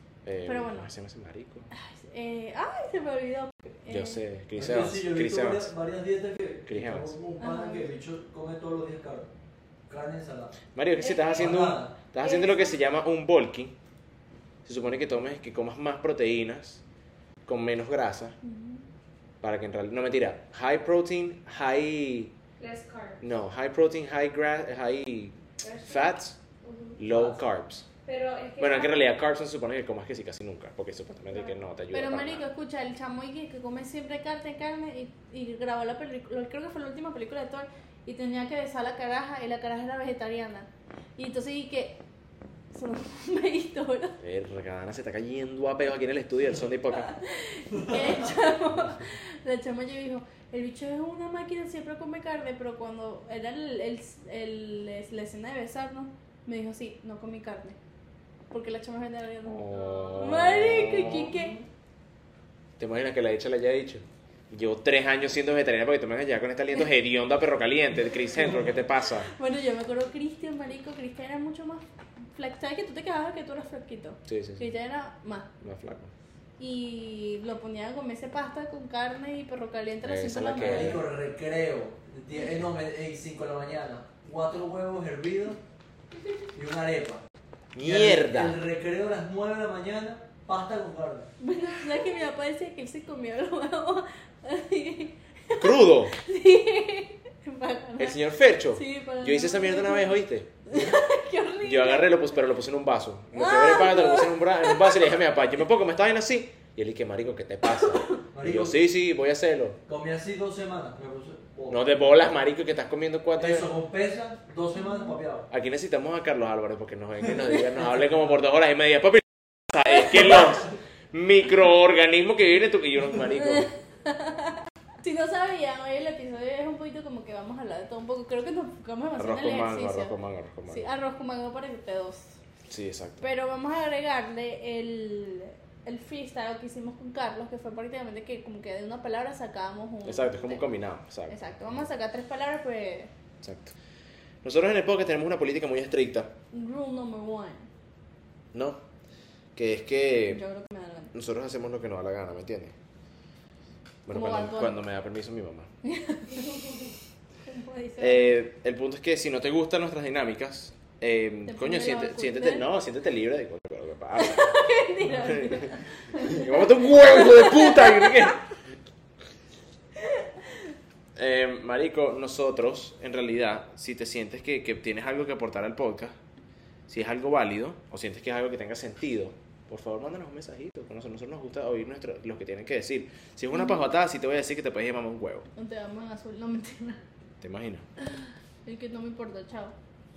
Eh, Pero bueno. ¿cómo Se llama ese marico. Eh, ay, se me olvidó. Eh, Yo sé, Chris Yo Evans. sí, yo he Chris visto Evans. varias, varias dietas que. Chris que Evans. Un, un pana Ajá. que el bicho come todos los días carne. Carne y ensalada. Mario, que si estás haciendo, un- Ajá. estás haciendo lo que se llama un bulking, se supone que tomes, que comas más proteínas con menos grasa, ujú. para que en realidad, no mentira, high protein, high, Less carb. no, high protein, high gra, high Less fats, Ujú. low carbs. Pero es que. Bueno, es que en realidad carbs no se supone que comas que sí casi nunca, porque supuestamente que no te ayuda. Pero para marico, nada. escucha, el chamo y que, que come siempre carne, carne y, y grabó la película, creo que fue la última película de Thor y tenía que besar a la caraja y la caraja era vegetariana. Y entonces y que se lo y todo. Verga, Ana se está cayendo a peo aquí en el estudio del son de Poca. El chamo, el chamo yo dijo, el bicho es una máquina, siempre come carne, pero cuando era el, el, el- la escena de besarnos, me dijo, sí, no comí carne. Porque la chama es Oh, vegetariana. Marico, ¿y qué, qué? ¿Te imaginas que la hecha le haya dicho? Llevo tres años siendo vegetariana porque te me vas a llevar con esta aliento hedionda perro caliente, Chris Centro, ¿qué te pasa? Bueno, yo me acuerdo Cristian, marico, Cristian era mucho más flaco. ¿Sabes que tú te quedabas que tú eras flaquito? Sí, sí, sí. Cristian era más. Más flaco. Y lo ponían a comerse pasta con carne y perro caliente a las Esa es 5 de la la que- mañana. Marico, recreo. 10, no, 5 de la mañana. Cuatro huevos hervidos y una arepa. Y el- El, ¡Mierda! recreo a las 9 de la mañana, pasta con carne. Bueno, ¿sabes que mi papá decía que él se comió el huevo? Sí. ¡Crudo! Para El nada. señor Fercho. Sí, para Yo hice esa mierda una vez, ¿oíste? Qué horrible. Yo agarré, lo puse, pero lo puse en un vaso. Lo Ah, quebré para te lo no. puse en un, bra- en un vaso y le dije a mi papá, yo me puedo comer esta vaina así. Y él dije, marico, ¿qué te pasa? Y yo, Marico, sí, sí, voy a hacerlo. comí así dos semanas. Me puse. wow. No de bolas, marico, que estás comiendo cuatro. Eso, con pesas, dos semanas papeado. Aquí necesitamos a Carlos Álvarez porque nos venga y nos diga, nos hable como por dos horas y media. Papi, ¿sabes que los microorganismos que viven en tu... Y yo, marico, Si no sabían, hoy el episodio es un poquito como que vamos a hablar de todo un poco. Creo que nos enfocamos arroz demasiado con en el mango, arroz ejercicio. con mango, arroz con Sí, mango. arroz con mango para que te dos. Sí, exacto. Pero vamos a agregarle el, el freestyle que hicimos con Carlos, que fue prácticamente que como que de una palabra sacábamos un... Exacto, es como un combinado. Exacto. Exacto, vamos a sacar tres palabras, pues... Exacto. Nosotros en el podcast tenemos una política muy estricta, Rule number one. ¿no? Que es Yo que... creo que me adelanto. nosotros hacemos lo que nos da la gana, ¿me entiendes? Bueno, Como Bad cuando, Bunny. cuando me da permiso mi mamá. ¿Cómo dice? Eh, el punto es que si no te gustan nuestras dinámicas, eh, Te coño, pones siente- la siéntete, vacuna. no, siéntete libre de coño, pero ¿qué pasa? Mentira. Y vamos a un huevo de puta. y no sé qué. Eh, marico, nosotros, en realidad, si te sientes que, que tienes algo que aportar al podcast, si es algo válido o sientes que es algo que tenga sentido, por favor, mándanos un mensajito. que A nosotros, nosotros nos gusta oír nuestro, lo que tienen que decir. Si es una pajotada, sí te voy a decir que te puedes llamar un huevo. No te amo en azul, no mentira. ¿Te imaginas? Es que no me importa, chao.